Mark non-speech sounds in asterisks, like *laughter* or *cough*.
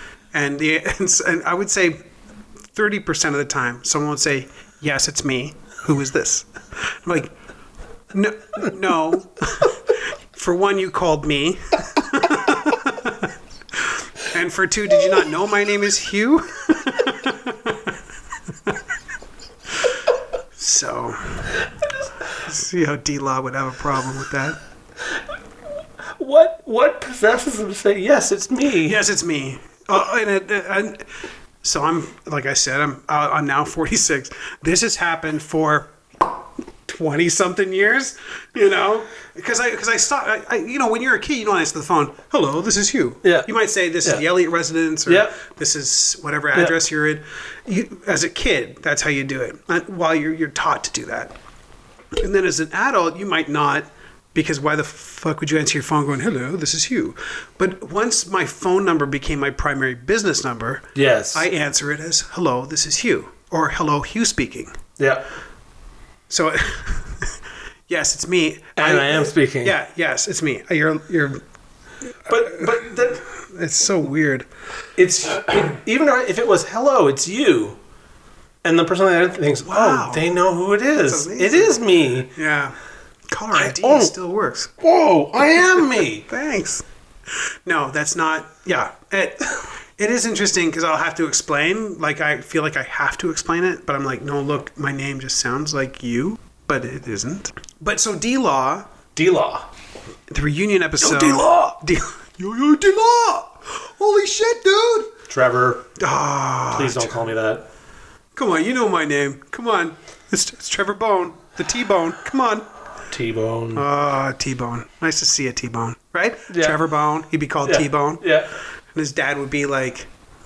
and the *laughs* and, s- and I would say, thirty percent of the time, someone would say, "Yes, it's me." Who is this? I'm like, no, no. *laughs* for one, you called me, *laughs* and for two, did you not know my name is Hugh? *laughs* so, see how D Law would have a problem with that. What what possesses him to say yes? It's me. Yes, it's me. Uh, and, it, and so I'm like I said, I'm uh, I'm now 46. This has happened for 20 something years, you know, because I because I stopped. I, I, you know, when you're a kid, you don't answer the phone. Hello, this is Hugh. Yeah. You might say this is Yeah. the Elliott residence or Yeah. this is whatever address you're in. You, as a kid, that's how you do it. Uh, While you're you're taught to do that. And then as an adult, you might not, because why the fuck would you answer your phone going, hello, this is Hugh? But once my phone number became my primary business number, Yes. I answer it as, hello, this is Hugh, or hello, Hugh speaking. yeah. So, *laughs* yes, it's me. And I am speaking. Yeah, yes, it's me. You're, you're, But but that, it's so weird. it's even if it was hello, it's you. And the person on the other end thinks, Wow. "Oh, they know who it is. amazing. It is me. Yeah. Caller I- ID oh. still works. Whoa, I am *laughs* me." Thanks. No, that's not. Yeah, it it is interesting because I'll have to explain. Like I feel like I have to explain it, but I'm like, no, look, my name just sounds like you, but it isn't. But so D Law, D Law. the reunion episode. D-Law! D Yo Yo D Law. Holy shit, dude! Trevor, Ah, please don't call me that. come on, you know my name. Come on, it's, it's Trevor Bone, the T Bone. Come on. T Bone. Ah, T Bone. Nice to see a T Bone, right? Yeah. Trevor Bone. He'd be called T Bone. Yeah. And his dad would be like,